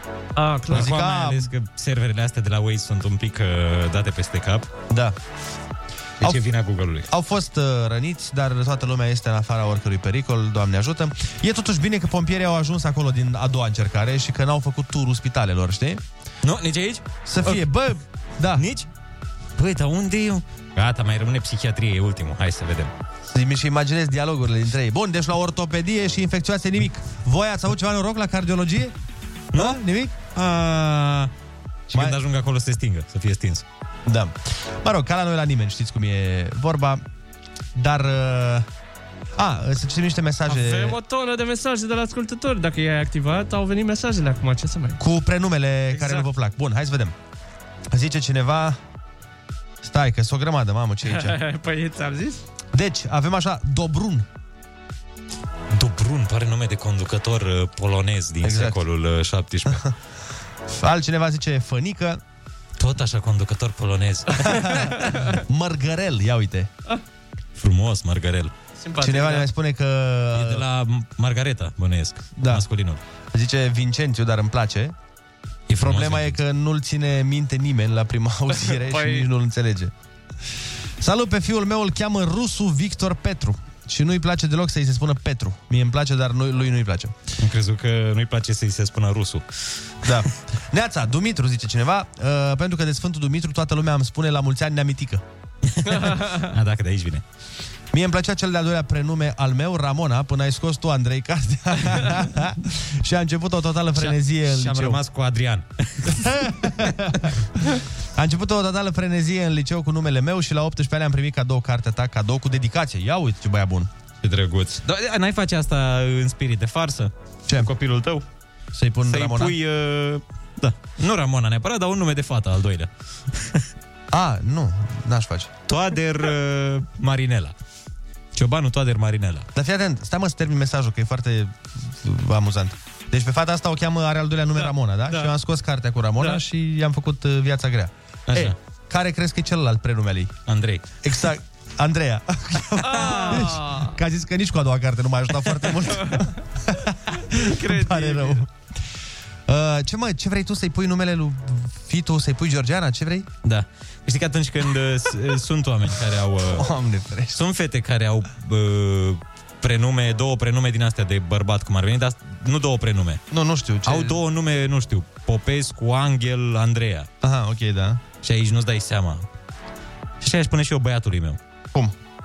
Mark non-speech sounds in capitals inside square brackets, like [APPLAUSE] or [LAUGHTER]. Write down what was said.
A, clar. Acum Zic, mai a- ales că serverele astea de la Waze sunt un pic uh, date peste cap. Da. Deci e vina Google-ului. Au fost uh, răniți, dar toată lumea este în afara oricărui pericol, Doamne ajută. E totuși bine că pompierii au ajuns acolo din a doua încercare și că n-au făcut turul spitalelor, știi? Nu, nici aici? Să fie, bă, da. Nici? Băi, dar unde e? Gata, mai rămâne psihiatrie, e ultimul. Hai să vedem. Mi și imaginez dialogurile dintre ei. Bun, deci la ortopedie și infecțioase nimic. Voi ați avut ceva noroc la cardiologie? Nu? Da? Nimic? A... Și Mai... când ajung acolo să se stingă, să fie stins. Da. Mă rog, ca la noi la nimeni, știți cum e vorba. Dar... uh, A, să citim niște mesaje Avem o tonă de mesaje de la ascultători. Dacă i-ai activat, au venit mesajele acum. Ce să mai... cu prenumele exact. care nu vă plac. Bun, hai să vedem. Zice cineva... Stai, că sunt o grămadă, mamă, ce e [LAUGHS] aici. păi ți-am zis? Deci, avem așa, Dobrun. Dobrun, pare nume de conducător uh, polonez din exact. secolul [LAUGHS] uh, 17. Altcineva zice Fănică. Tot așa conducător [LAUGHS] polonez. [LAUGHS] Mărgărel, ia uite. Ah. Frumos, Margarel. Simpatic, Cineva Da. ne mai spune că... E de la Margareta, bănuiesc, Da. da. masculinul. Zice [LAUGHS] Vincențiu, dar îmi place. E frumos, Problema e că nu-l ține minte nimeni la [LAUGHS] prima auzire și Păi- nici nu-l înțelege. Salut pe fiul meu, îl cheamă Rusu Victor Petru. Și nu-i place deloc să-i se spună Petru. Mie îmi place, dar nu, lui nu-i place. Am crezut că nu-i place să-i se spună rusul. Da. Neața, Dumitru, zice cineva, uh, pentru că de Sfântul Dumitru toată lumea îmi spune la mulți ani neamitică. A, dacă de aici vine. Mie îmi plăcea cel de-al doilea prenume al meu, Ramona, până ai scos tu, Andrei, [LAUGHS] cartea. și a început o totală frenezie în Și am liceu. rămas cu Adrian. [LAUGHS] A început o totală frenezie în liceu cu numele meu și la 18 ani am primit cadou cartea ta, cadou cu dedicație. Ia uite ce băia bun. Ce drăguț. Dar n-ai face asta în spirit de farsă? Ce? Cu copilul tău? Să-i pun Să-i Ramona? pui... Uh, da. Nu Ramona neapărat, dar un nume de fată al doilea. A, nu, n-aș face. Toader uh, Marinela. Ciobanul Toader Marinela. Dar fii atent, stai mă să termin mesajul, că e foarte uh, amuzant. Deci pe fata asta o cheamă, are al doilea nume da, Ramona, da? da? Și eu am scos cartea cu Ramona da. și i-am făcut uh, viața grea. Așa. E, care crezi că e celălalt prenume al ei? Andrei. Ah. Exact. Andreea. deci, că a zis că nici cu a doua carte nu m-a ajutat foarte [LAUGHS] mult. Îmi pare rău. Uh, ce mă, ce vrei tu să-i pui numele lui Fitu, să-i pui Georgiana, ce vrei? Da. Știi că atunci când uh, s- uh, sunt oameni care au... Uh, Doamne sunt fete care au uh, prenume, două prenume din astea de bărbat, cum ar veni, dar nu două prenume. Nu, nu știu. Ce... Au două nume, nu știu, Popescu, Angel, Andreea. Aha, ok, da. Și aici nu-ți dai seama. Și așa aș pune și eu băiatului meu. Cum?